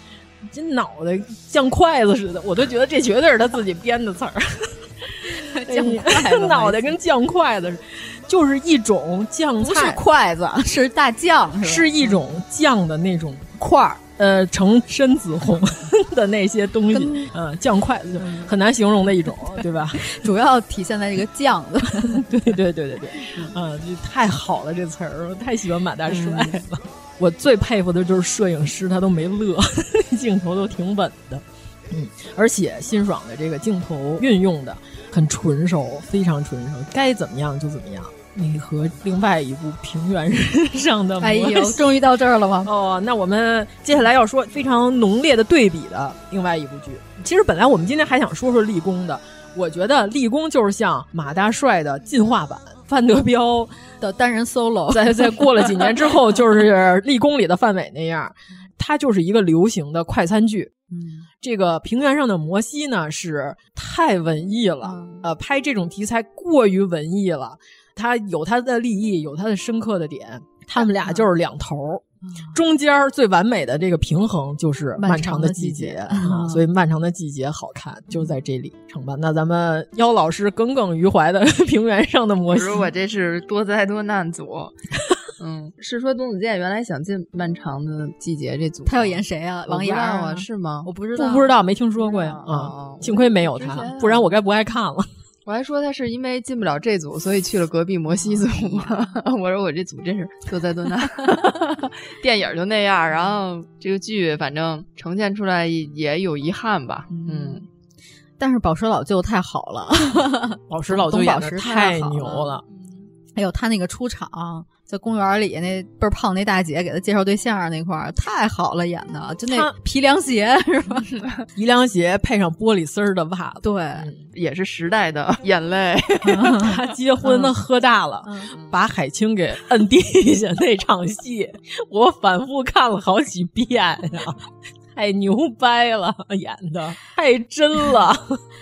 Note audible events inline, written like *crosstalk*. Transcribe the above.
你这脑袋像筷子似的，我都觉得这绝对是他自己编的词儿。酱筷子 *laughs* 脑袋跟酱筷子似的，就是一种酱不是菜，筷子， *laughs* 是大酱，吧是一种酱的那种块儿，呃，呈深紫红的那些东西，嗯，酱筷子就是很难形容的一种，对吧？ *laughs* 主要体现在这个酱子。对对对对对，嗯，这太好了，这词儿，我太喜欢马大帅了。我最佩服的就是摄影师，他都没乐， *laughs* 镜头都挺稳的。嗯，而且辛爽的这个镜头运用的很纯熟，非常纯熟，该怎么样就怎么样。你和另外一部《平原上的摩哎呦，西终于到这儿了吗？哦，那我们接下来要说非常浓烈的对比的另外一部剧。其实本来我们今天还想说说立功的，我觉得立功就是像马大帅的进化版。范德彪的单人 solo，在在过了几年之后，就是立功里的范伟那样，它就是一个流行的快餐剧。嗯，这个平原上的摩西呢是太文艺了，嗯呃，拍这种题材过于文艺了，它有它的立意，有它的深刻的点，他们俩就是两头儿。中间儿最完美的这个平衡就是漫漫长长的的季季节节啊啊，所以漫长的季节好看就在这里，成吧？那咱们妖老师耿耿于怀的 *laughs* 平原上的摩我西，说我这是多灾多难组。嗯，是说董子健原来想进《漫长的季节》这组吗，他要演谁啊？我王不阳知道啊？啊是吗我不知不道，不知道没听说过呀啊，幸亏没有之前他啊，不然我该不爱看了。我还说他是因为进不了这组，所以去了隔壁摩西组嘛。 *laughs* 我说我这组真是多灾多难， *laughs* 电影就那样，然后这个剧反正呈现出来也有遗憾吧。嗯，但是宝石老舅太好了，宝石老舅董演宝的石太好牛了，哎呦，他那个出场在公园里那倍儿胖那大姐给他介绍对象那块儿太好了，演的就那他皮凉鞋 *laughs* 是 *laughs* 吧？皮凉鞋配上玻璃丝儿的袜子，对，也是时代的眼泪。 *laughs* *laughs* 他结婚他喝大了，把海清给摁地下那场 *laughs* 戏，我反复看了好几遍呀、 *laughs* 太牛掰了，演的太真了。